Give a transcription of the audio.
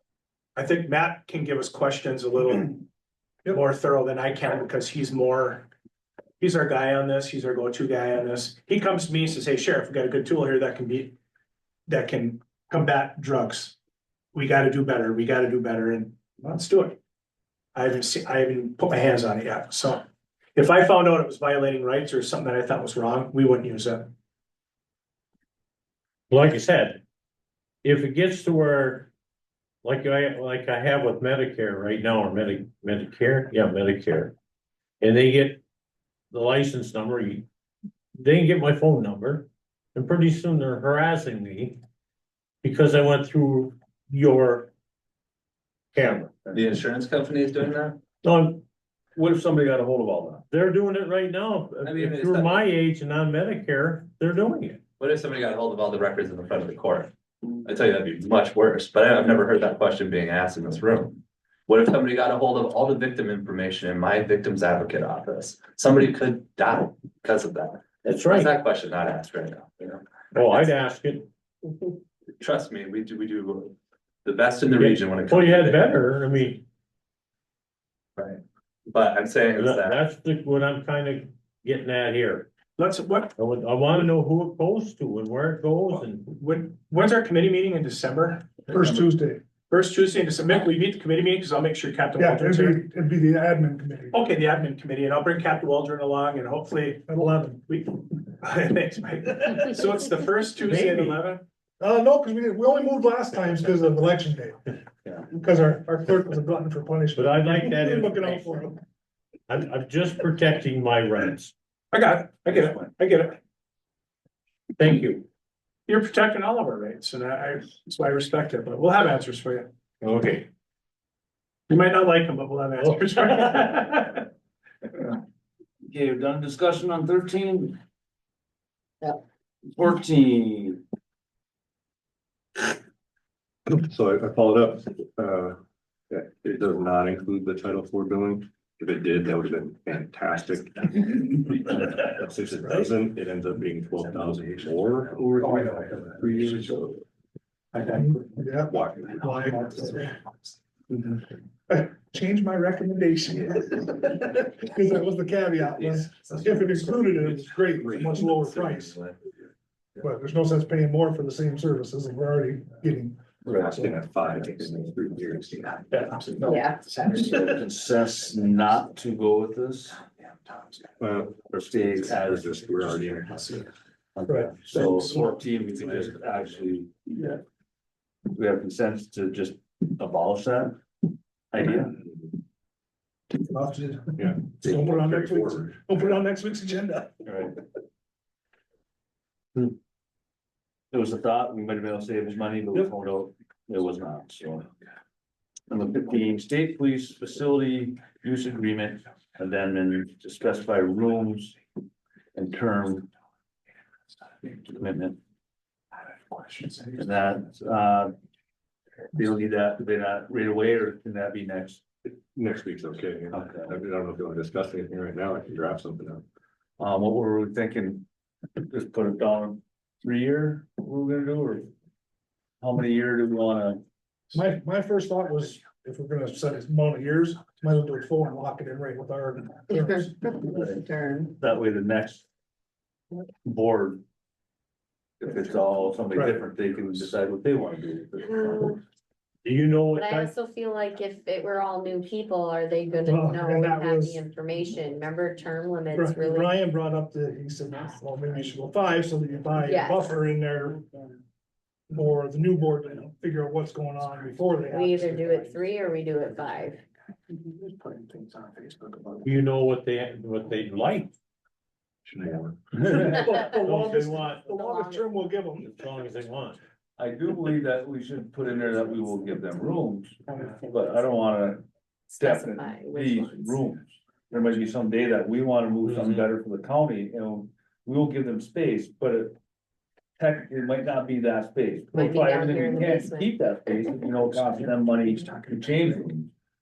I think Matt can give us questions a little more thorough than I can because he's more. He's our guy on this. He's our go-to guy on this. He comes to me and says, hey, Sheriff, we got a good tool here that can be, that can combat drugs. We gotta do better. We gotta do better and let's do it. I haven't seen, I haven't put my hands on it yet, so. If I found out it was violating rights or something that I thought was wrong, we wouldn't use it. like I said, if it gets to where, like I, like I have with Medicare right now, or Medi- Medicare, yeah, Medicare. And they get the license number, you- they can get my phone number, and pretty soon they're harassing me because I went through your camera. The insurance company is doing that? No, What if somebody got a hold of all that? they're doing it right now. I mean, If it's you're not- my age and on Medicare, they're doing it. What if somebody got hold of all the records in the front of the court? I tell you, that'd be much worse, but I- I've never heard that question being asked in this room. What if somebody got a hold of all the victim information in my victim's advocate office? Somebody could die because of that. That's Why is right. that question not asked right now? You know, Oh, I'd ask it. trust me, we do, we do the best in the region when it comes. Well, you to had victim- better, I mean. But I'm saying is That- that, That's the, what I'm kind of getting at here. Let's, what, I would, I want to know who it goes to and where it goes and when, when's our committee meeting in December? First Tuesday, First Tuesday in December, Mick, will you meet the committee meeting, because I'll make sure Captain yeah, it'd Waldron's be, here. it'd be the admin committee Okay, the admin committee, and I'll bring Captain Waldron along and hopefully at eleven. we. Thanks, Mike. So it's the first Tuesday at Maybe. eleven? Uh, no, because we, didn't- we only moved last time because of election day. Yeah. Because our, our clerk was a glutton for punishment. But I'd like that We're Looking out for him. I'm, I'm just protecting my rights. I got it, I get it, I get it. Thank you. You're protecting all of our rights, and I, I, that's why I respect it, but we'll have answers for you. Okay. You might not like them, but we'll have answers for you. Okay, we've done discussion on thirteen. Yep. Fourteen. So I- I followed up, uh, that it does not include the title four billing. If it did, that would have been fantastic. Since it doesn't, it ends up being twelve thousand more over three years. So Yeah, why? change my recommendation. Because that was the caveat, was if it included it, it's great, it's a much lower price, but there's no sense paying more for the same services and we're already getting. We're asking at five in three years. Yeah. Consess not to go with this. Well, our state has this, we're already in. Right. So fourteen, we can just actually. Yeah. We have consent to just abolish that idea. Don't put it on next week's, don't put it on next week's agenda. Right. It Hmm. was a thought, we might have been able to save us money, but we found out it was not, so. Number fifteen, state police facility use agreement, and then in- to specify rooms and term commitment, and that, uh. They'll need that, they not right away, or can that be next? Next week's okay. I Okay. don't know if you want to discuss anything right now. I can draft something up. Um, what were we thinking? Just put it down three year, what we're gonna do, or? How many year do we wanna, My, my first thought was, if we're gonna set it amount of years, might as well do it four and lock it in right with our. terms. Turn. that way the next. Board. If it's all somebody Right. different, they can decide what they wanna do. Do you know what Mm. But I type? also feel like if it were all new people, are they gonna Well, know and and that have was- the information? Remember term limits Bri- really? Brian brought up the, he said, well, maybe you should go five, so that you buy a Yes. buffer in there. Or the new board, you know, figure out what's going on before they. have We either to. do it three or we do it five. Do you know what they, what they'd like? Should I? uh, But The Don't they longest, want, the longest term we'll give them. as long as they want. I do believe that we should put in there that we will give them rooms, but I don't wanna Specify which definitely ones. Mm-hmm. rooms. There might be some day that we wanna move something Mhm. better for the county, and we will give them space, but it. Tech, it might not be that space. Might be We'll try down everything here in we the can to basement. Keep that space, if you know, it costs them money to change rooms.